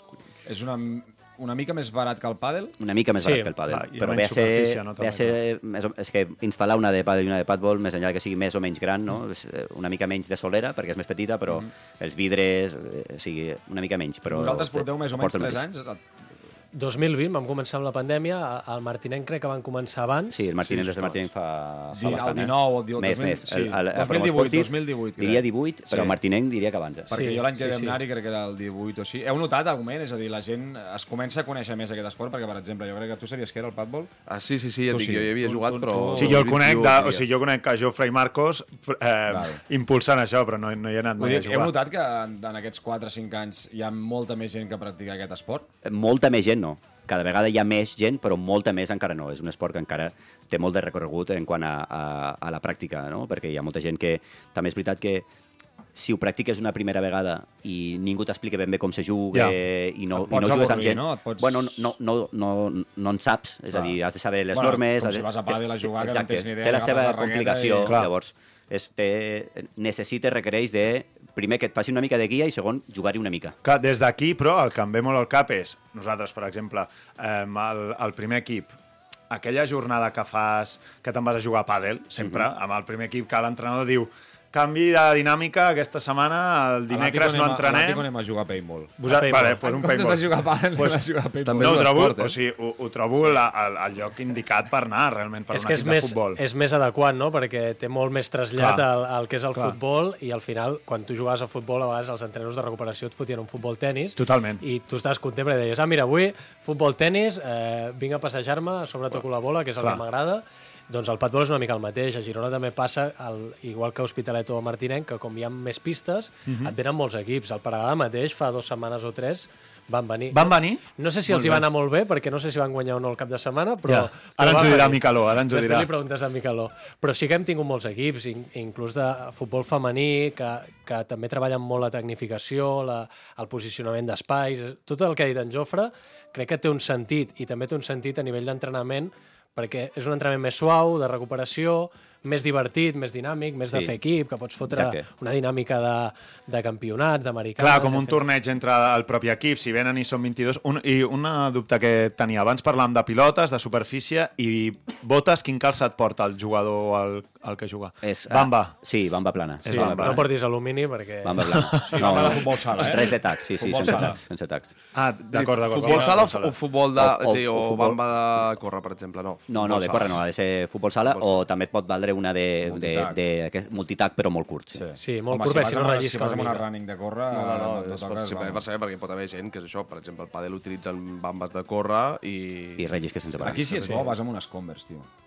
És una, una mica més barat que el pàdel? Una mica més Sí, barat que el pàdel. va, i però menys ve a superfície, ser, no? ve a ser més, o- és que instal·lar una de pàdel i una de pàdbol, més enllà que sigui més o menys gran, Mm. no? és eh, una mica menys de solera, perquè és més petita, però els vidres, eh, o sigui, una mica menys. Però eh, Vosaltres porteu més o menys porta el 3 mateix. anys? 2020 vam començar amb la pandèmia, a- al Martinenc crec que van començar abans. Sí, el Martínez, sí, des hòstia. del Martínez fa, Sí, fa el bastant. 19 eh? o el 2000, Més, més. sí. El, el, el, 2018, Promosportiv 2018, crec. Diria 18, però Sí. el Martinenc diria que abans. Perquè Sí, jo l'any que sí, vam sí. anar-hi crec que era el 18 o així. Heu notat augment? És a dir, la gent es comença a conèixer més aquest esport, perquè, per exemple, jo crec que tu sabies que era el patbol? Ah, sí, sí, sí, ja Tu et dic, sí. jo hi havia Tu- jugat, tu- però... tu- Sí, jo el conec, de, o diria. sigui, jo conec a Jofre i Marcos eh, impulsant això, però no, no hi he anat Vull mai dir, a heu jugar. notat que en en aquests 4 o 5 anys hi ha molta més gent que practica aquest esport? Molta més gent, no. Cada vegada hi ha més gent, però molta més encara no. És un esport que encara té molt de recorregut en quant a, a, a la pràctica, no? Perquè hi ha molta gent que... També és veritat que si ho practiques una primera vegada i ningú t'explica ben bé com se Ja. juga yeah. i no, Et i no pots jugues amb avorrir, gent, no? Et pots- bueno, no, no, no, no en saps, és a dir, has de saber les Bueno, normes... com has si de- vas a pàdel a jugar, que no Exacte, tens ni idea, té la agafes seva la raqueta complicació, i- i... Clar. llavors. És, té, necessita, requereix de, primer, que et passi una mica de guia i, segon, jugar-hi una mica. Clar, des d'aquí, però, el que em ve molt al cap és, nosaltres, per exemple, eh, el, el primer equip, aquella jornada que fas, que te'n vas a jugar a pàdel, sempre, Mhm. mm -hmm. amb el primer equip, que l'entrenador diu canvi de dinàmica aquesta setmana, el dimecres no L'Àtico entrenem... anem a jugar a paintball. Vosa, vale, pues en un comptes de paintball. jugar a pàdel, Pues- pues, a jugar a paintball. També No, és ho un trobo, esport, eh? o sigui, ho, ho trobo la, el, el lloc indicat per anar, realment, per és un que és equip més, de futbol. és més adequat, no? Perquè té molt més trasllat Clar. al, al que és el Clar. futbol i al final, quan tu jugaves a futbol, a vegades els entrenadors de recuperació et fotien un futbol-tenis Totalment. i tu estaves content perquè deies, ah, mira, avui futbol-tenis, eh, vinc a passejar-me, sobretot amb la bola, que és el Clar. que m'agrada. Doncs el patbol és una mica el mateix. A Girona també passa, el, igual que a Hospitalet o a Martinenc, que com hi ha més pistes, Mhm. et venen molts equips. El Paragada mateix, fa dues setmanes o tres, van venir. Van venir? No sé si els hi va anar molt bé, perquè no sé si van guanyar o no el cap de setmana, però... Ja. Ara ens però va ho dirà venir. Micaló, ara ens ho Després dirà. li preguntes a Micaló. Però sí que hem tingut molts equips, in- inclús de futbol femení, que, que també treballen molt la tecnificació, la, el posicionament d'espais... Tot el que ha dit en Jofre crec que té un sentit, i també té un sentit a nivell d'entrenament, perquè és un entrenament més suau, de recuperació, més divertit, més dinàmic, més sí. Sí. de fer equip, que pots fotre Exacte. una dinàmica de, de campionats, d'americans... Clar, com de un fer- torneig entre el propi equip, si venen i són 22. Un, I un dubte que tenia, abans parlàvem de pilotes, de superfície, i botes, quin calçat porta el jugador al, al que juga? És, Bamba. ah, Sí, bamba plana. És Sí, bamba. No portis alumini perquè... Bamba plana. Sí, bamba de futbol sala, eh? Res de tacs, sí, sí, Futbol sense sala. tacs, sense tacs. Ah, d'acord, d'acord. Futbol sala o, futbol o futbol de... O- O, o- sí, o, o o futbol- bamba de córrer, per exemple, no. No, no, de córrer no, ha de ser futbol sala Futbol o també et pot valdre una de, de, de, Multitac. aquest multitac però molt curt. Sí. Sí, molt curt, perquè si no amb una- rellisca Si vas una amb una mica. running de córrer... No, no, no, et és per, toques, saber, per vamos. saber, perquè pot haver gent que és això. Per exemple, el padel utilitzen bambes de córrer i... I rellisques sense parar. Aquí si ets bo vas amb unes Converse, tio.